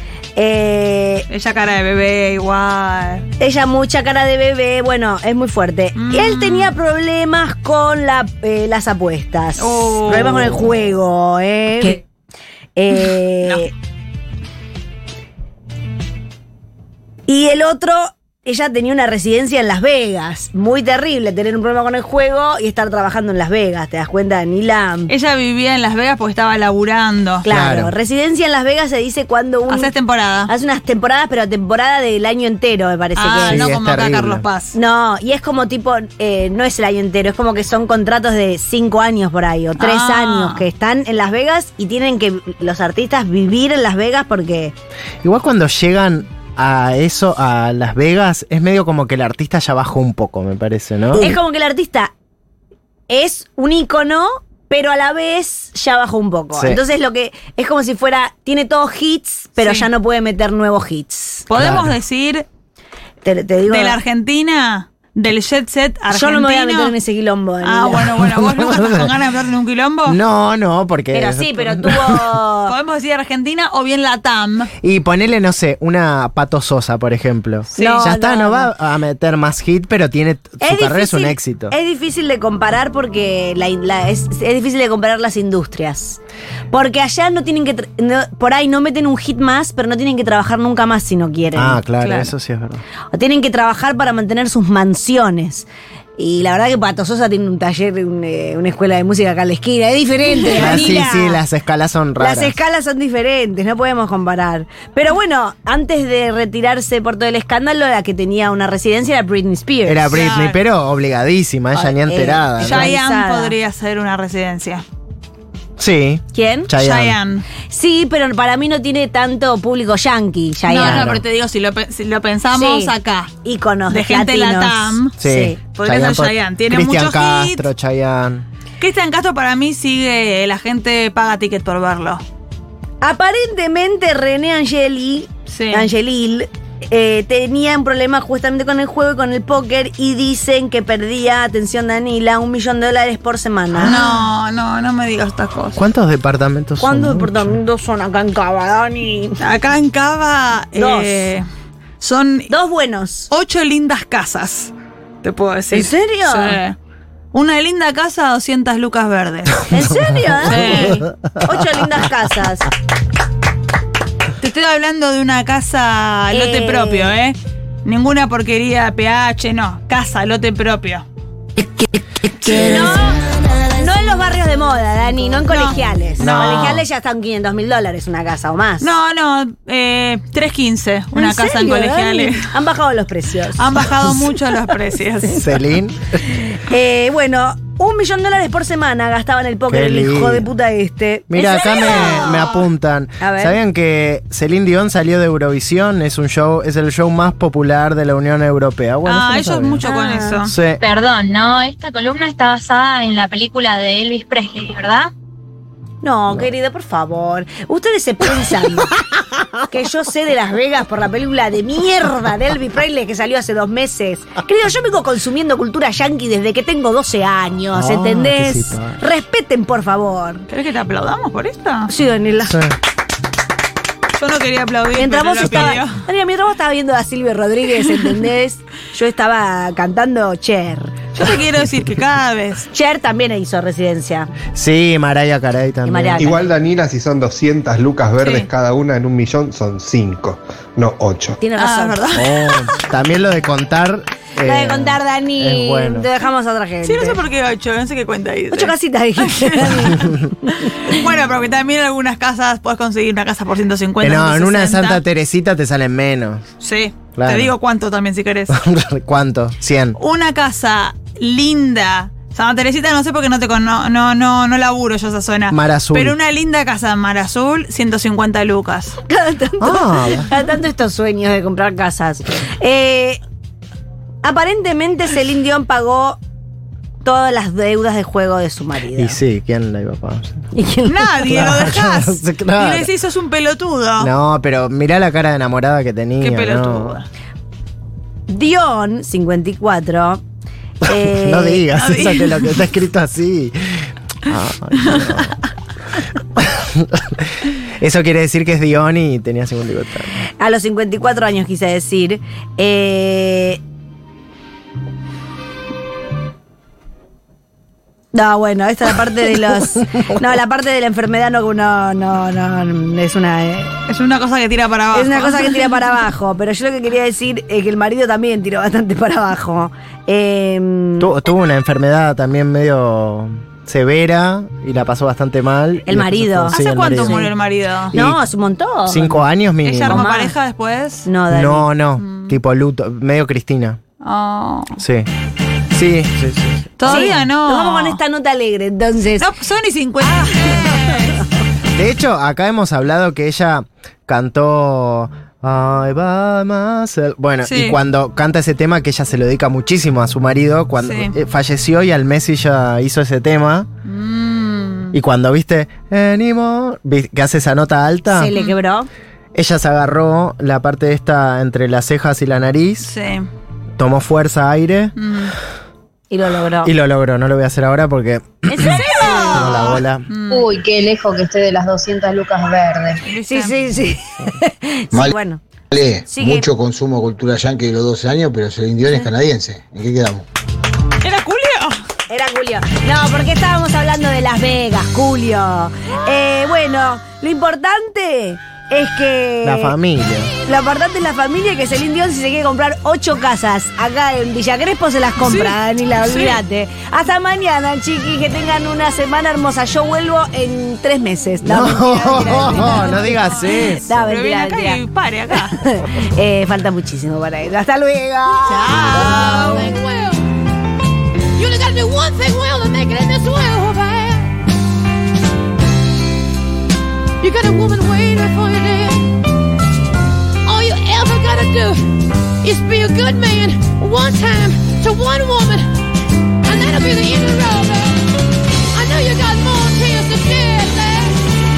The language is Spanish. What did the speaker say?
Eh, Ella cara de bebé igual. ella mucha cara de bebé. Bueno, es muy fuerte. Mm. Y él tenía problemas con la, eh, las apuestas. Oh. Problemas con el juego. ¿eh? ¿Qué? Eh, Y el otro, ella tenía una residencia en Las Vegas. Muy terrible tener un problema con el juego y estar trabajando en Las Vegas. ¿Te das cuenta, Danila? Ella vivía en Las Vegas porque estaba laburando. Claro, Claro. residencia en Las Vegas se dice cuando un, Haces temporada. hace unas temporadas, pero temporada del año entero, me parece ah, que es. no Sí, es como acá terrible. Carlos Paz. No, y es como tipo, eh, no es el año entero, es como que son contratos de cinco años por ahí, o tres Ah. años, que están en Las Vegas y tienen que los artistas vivir en Las Vegas porque Igual cuando llegan a eso, a Las Vegas, es medio como que el artista ya bajó un poco, me parece, ¿no? es como que el artista es un ícono, pero a la vez ya bajó un poco. Sí. Entonces lo que es como si fuera, tiene todos hits, pero Sí. ya no puede meter nuevos hits. Podemos Claro. decir Te, te digo, de la Argentina, del jet set yo argentino. no me voy a meter en ese quilombo. Ah, Daniela. bueno, bueno, vos nunca estás con ganas de meterte en un quilombo. No, no, porque... Pero sí, pero tuvo. Podemos decir Argentina o bien la TAM. Y ponele, no sé, una Pato Sosa, por ejemplo. Sí. No, ya está, no, no, va a meter más hit, pero tiene su carrera es un éxito. Es difícil de comparar porque la, la- es, es difícil de comparar las industrias. Porque allá no tienen que. tra- no- por ahí no meten un hit más, pero no tienen que trabajar nunca más si no quieren. Ah, claro, Claro. eso sí es verdad. O tienen que trabajar para mantener sus mansiones. Y la verdad que Pato Sosa tiene un taller, un, eh, una escuela de música acá en la esquina. Es diferente. Ah, sí, Danila. sí, las escalas son raras. Las escalas son diferentes, no podemos comparar. Pero bueno, antes de retirarse por todo el escándalo, la que tenía una residencia era Britney Spears. Era Britney, Claro. pero obligadísima, ella Ay, ni eh, enterada. ¿no? ya- Cheyenne Organizada. podría ser una residencia. Sí, ¿Quién? Chayanne. Cheyenne. Sí, pero para mí no tiene tanto público yankee, No, Chayanne. no, pero te digo, si lo, pe- si lo pensamos Sí. acá. Íconos De gente latinos. Latam. Sí, Podría Chayanne, ser po- Chayanne, tiene Cristian muchos Castro, Chayanne. Cristian Castro para mí sigue, la gente paga ticket por verlo. Aparentemente René Angeli, Sí. Angelil, eh, tenía un problema justamente con el juego y con el póker y dicen que perdía, atención Danila, un millón de dólares por semana. Ah, No, no, no me digas estas cosas. ¿Cuántos departamentos son? ¿Cuántos Muchos. departamentos son acá en Cava, Dani? Acá en Cava Dos. eh, son Dos buenos. ocho lindas casas, te puedo decir. ¿En serio? Sí. Una linda casa, 200 lucas verdes. ¿En serio? Dani? Sí. Ocho lindas casas. Te estoy hablando de una casa lote Eh. propio, ¿eh? Ninguna porquería, PH, no. Casa, lote propio. No, no en los barrios barrios de moda, Dani, no en No. colegiales. No. Colegiales ya están 500 mil dólares una casa o más. No, no, eh, 3.15, una ¿En casa en serio, Dani? colegiales. Ah. Han bajado los precios. Han bajado mucho los precios. Celine. Eh, bueno, un millón de dólares por semana gastaba en el póker Qué el lindo. hijo de puta este. Mira, ¿En acá serio? me, me apuntan. A ver. ¿Sabían que Celine Dion salió de Eurovisión? Es un show, es el show más popular de la Unión Europea. Bueno, ah, eso ellos no mucho con Ah. eso. sabía. Sí. Perdón, no, esta columna está basada en la película de Elvis Presley, ¿verdad? No, querido, por favor. Ustedes se piensan que yo sé de Las Vegas por la película de mierda de Elvis Presley que salió hace dos meses. Querido, yo vengo consumiendo cultura yankee desde que tengo 12 años, Ah, qué ¿entendés? cita. Respeten, por favor. ¿Querés que te aplaudamos por esta? Sí, Daniela. sí. Yo no quería aplaudir. Mientras pero vos, lo estaba, pidió. Daniela, mientras vos estabas viendo a Silvio Rodríguez, ¿entendés? Yo estaba cantando Cher. Yo te quiero decir que cada vez. Cher también hizo residencia. Sí, Mariah Carey también. Mariah. Acá. Igual Danila, si son 200 lucas verdes Sí. cada una en un millón, son 5, no 8. Tiene Ah, razón. ¿verdad? Oh, también lo de contar. La de eh, contar, Dani. es bueno. Te dejamos a otra gente. Sí, no sé por qué 8, no sé qué cuenta dice. Ocho casitas dijiste. Bueno, pero que también en algunas casas puedes conseguir una casa por 150. Eh, no, en una de 160. Santa Teresita te salen menos. Sí, Claro. te digo cuánto también si querés. ¿Cuánto? 100. Una casa linda. Santa Teresita no sé porque no te con, no, no, no, no laburo yo esa zona. Mar Azul. Pero una linda casa en Mar Azul, 150 lucas. Cada tanto, Ah. cada tanto estos sueños de comprar casas. Eh, aparentemente Celine Dion pagó todas las deudas de juego de su marido. Y sí, ¿quién la iba a pagar? ¿Y quién- Nadie Claro, lo dejás. claro. Y le decís, sos un pelotudo. No, pero mirá la cara de enamorada que tenía. Ah. Qué ¿no? pelotuda. Dion, 54. eh, no digas no eso digas. que lo que está escrito así. Ay, no. eso quiere decir que es Dion y tenía segundo libertad. A los 54 años quise decir. Eh, No, bueno, esta es la parte de los. No, la parte de la enfermedad no, no, no, no es una. eh, Es una cosa que tira para abajo. Es una cosa que tira para abajo, pero yo lo que quería decir es que el marido también tiró bastante para abajo. Eh, Tu- tuvo una enfermedad también medio severa y la pasó bastante El mal. Y después marido. estuvo- sí, ¿Hace el cuánto marido. murió el marido? Y no, es un montón. Cinco años mínimo. ¿Ella armó Mamá. pareja después? No, Dani. No, no, Mm. tipo luto, medio Cristina. Oh. Sí. Sí, sí, sí. Todavía Sí, no. Nos vamos con esta nota alegre, entonces. No, son y 50. Ah. De hecho, acá hemos hablado que ella cantó I by myself. Bueno, Sí. y cuando canta ese tema, que ella se lo dedica muchísimo a su marido, cuando Sí. eh, falleció y al mes ella hizo ese tema. Mm, Y cuando viste Anymore, vi- que hace esa nota alta, Se le quebró. ella se agarró la parte esta entre las cejas y la nariz, Sí. tomó fuerza, aire Mm. Y lo logró. y lo logró. No lo voy a hacer ahora porque ¿En serio? tengo la bola. Uy, qué lejos que esté de las 200 lucas verdes. Sí, sí, sí. sí, Mal. bueno. Vale, Sigue. mucho consumo de cultura yankee de los 12 años, pero el indión es canadiense. ¿En qué quedamos? ¿Era Ah, Julio? Era Julio. No, porque estábamos hablando de Las Vegas, Julio. Eh, bueno, lo importante es que. La familia. Lo importante es la familia y que Celine Dion si se quiere comprar ocho casas acá en Villa Crespo se las compra, ni la sí. olvídate. Hasta mañana, chiquis, que tengan una semana hermosa. Yo vuelvo en tres meses. No, mentira, mentira, mentira. No, no digas eso. No, Pero viene mentira, acá mentira. y pare acá. Eh, falta muchísimo para eso. Hasta luego. Ah, Chao. You only gotta do one thing well to make it in this world, man. You got a woman waiting for you there. All you ever gotta do is be a good man one time to one